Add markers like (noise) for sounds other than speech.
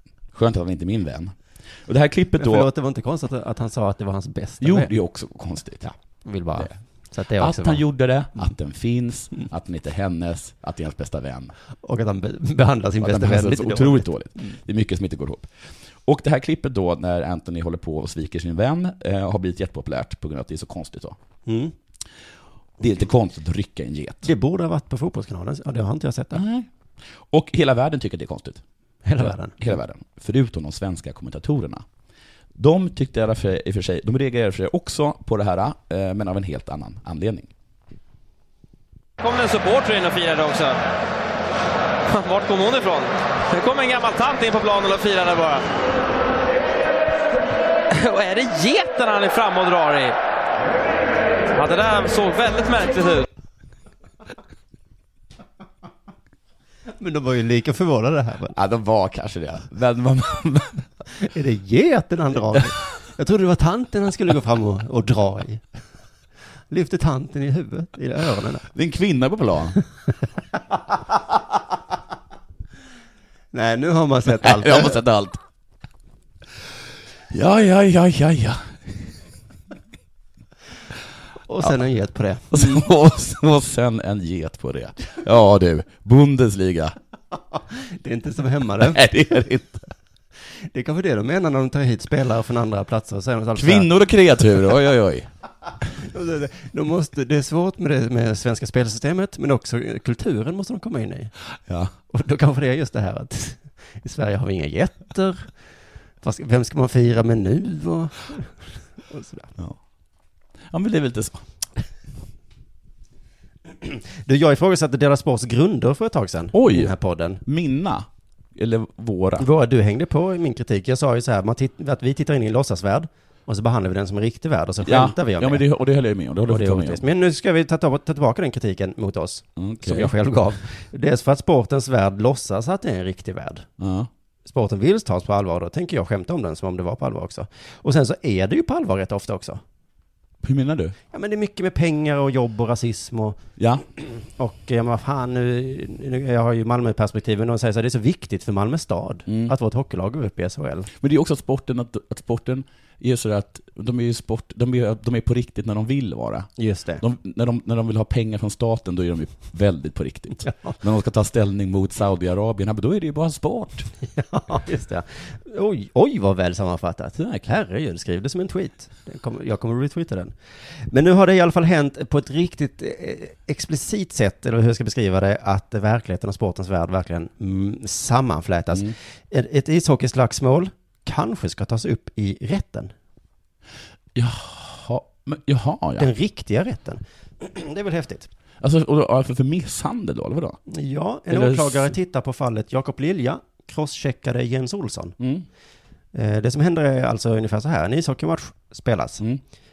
Skönt att han inte är min vän. Och det här klippet då... Förlåt, det var inte konstigt att att han sa att det var hans bästa Jo, vän. det är också konstigt. Ja. Vill bara... Så att det Att också Mm. han var... gjorde det, att den finns, att den inte är hennes, att det är hans bästa vän. Och att han be- behandlar sin Och att han bästa vän behandlar lite Mm. så otroligt dåligt. Det är mycket som inte går ihop. Och det här klippet då, när Anthony håller på och sviker sin vän, eh, har blivit jättepopulärt på grund av att det är så konstigt då. Det är lite konstigt att rycka en get. Mm. Det borde ha varit på Fotbollskanalen, ja, det har inte jag sett det. Nej. Och hela världen tycker att det är konstigt. Hela världen? Hela världen. Förutom de svenska kommentatorerna. De tyckte i alla fall- i och för sig, de reagerade för sig också på det här, eh, men av en helt annan anledning. kom det en supporter in och firade också. (laughs) Vart kom hon ifrån? Det kom en gammal tant in på planen och firade bara. (laughs) Och är det geten han är fram och drar i? Ja, det där såg väldigt märkligt ut. Men de var ju lika förvånade här. Ja, de var kanske det. Men man... Är det geten han drar i? Jag trodde det var tanten han skulle gå fram och, och dra i. Lyfte tanten i huvudet, i öronen. Det är en kvinna på plan. Nej, nu har man sett allt. Jag har sett allt. Ja, ja, ja, ja, ja. Och sen Ja. en get på det. Mm. Och sen, och, sen- och sen en get på det. Ja du, Bundesliga. Det är inte som hemma det. Nej, det är det inte. Det är kanske det de menar när de tar hit spelare från andra platser och säger något alltid så här. Kvinnor och kreatur, oj oj oj. De måste, det är svårt med det med svenska spelsystemet, men också kulturen måste de komma in i. Ja. Och då kanske det är just det här att (laughs) i Sverige har vi inga jätter. Vad ska- Vem ska man fira med nu? Och, och sådär. Ja. ja, men det är väl lite så. Du, jag ifrågasatte Dela Sports grunder för ett tag sedan. Oj! Den här podden. Mina? Eller våra? Våra, du hängde på i min kritik. Jag sa ju så här, man titt, att vi tittar in i en låtsasvärld och så behandlar vi den som en riktig värld och så Ja, skämtar vi om ja, det. men det, och det höll jag ju med om. Det håller Och det är jag med om. orättvist. Men nu ska vi ta, ta, ta tillbaka den kritiken mot oss, som jag själv gav. Dels för att sportens värld låtsas att det är en riktig värld. Sporten vill tas på allvar, då tänker jag skämta om den som om det var på allvar också. Och sen så är det ju på allvar rätt ofta också. Hur menar du? Ja men det är mycket med pengar och jobb och rasism och... Ja. Och ja men vad fan nu, nu, jag har ju Malmöperspektiven och de säger så här, det är så viktigt för Malmö stad att vårt hockeylag går upp i SHL. Men det är också att sporten, att, att sporten är så att de är ju sport, de är, de är på riktigt när de vill vara. Just det. De, när, de, när de vill ha pengar från staten, då är de ju väldigt på riktigt. När de ska ta ställning mot Saudiarabien, ja, men då är det ju bara sport. Ja, just det. Oj, oj vad väl sammanfattat. Herregud, skriv det som en tweet. Den kommer- Jag kommer retweeta den. Men nu har det i alla fall hänt på ett riktigt eh, explicit sätt, eller hur jag ska beskriva det, att verkligheten och sportens värld verkligen mm, sammanflätas. Mm. Ett, ett ishockeyslagsmål kanske ska tas upp i rätten. Jaha, men, jaha ja. Den riktiga rätten. Det är väl häftigt. Alltså, och, och, för, för misshandel då, eller vadå? Ja, en Eller- åklagare tittar på fallet Jakob Lilja, crosscheckade Jens Olsson. Mm. Eh, Det som händer är alltså ungefär så här, en ishockeymatch spelas.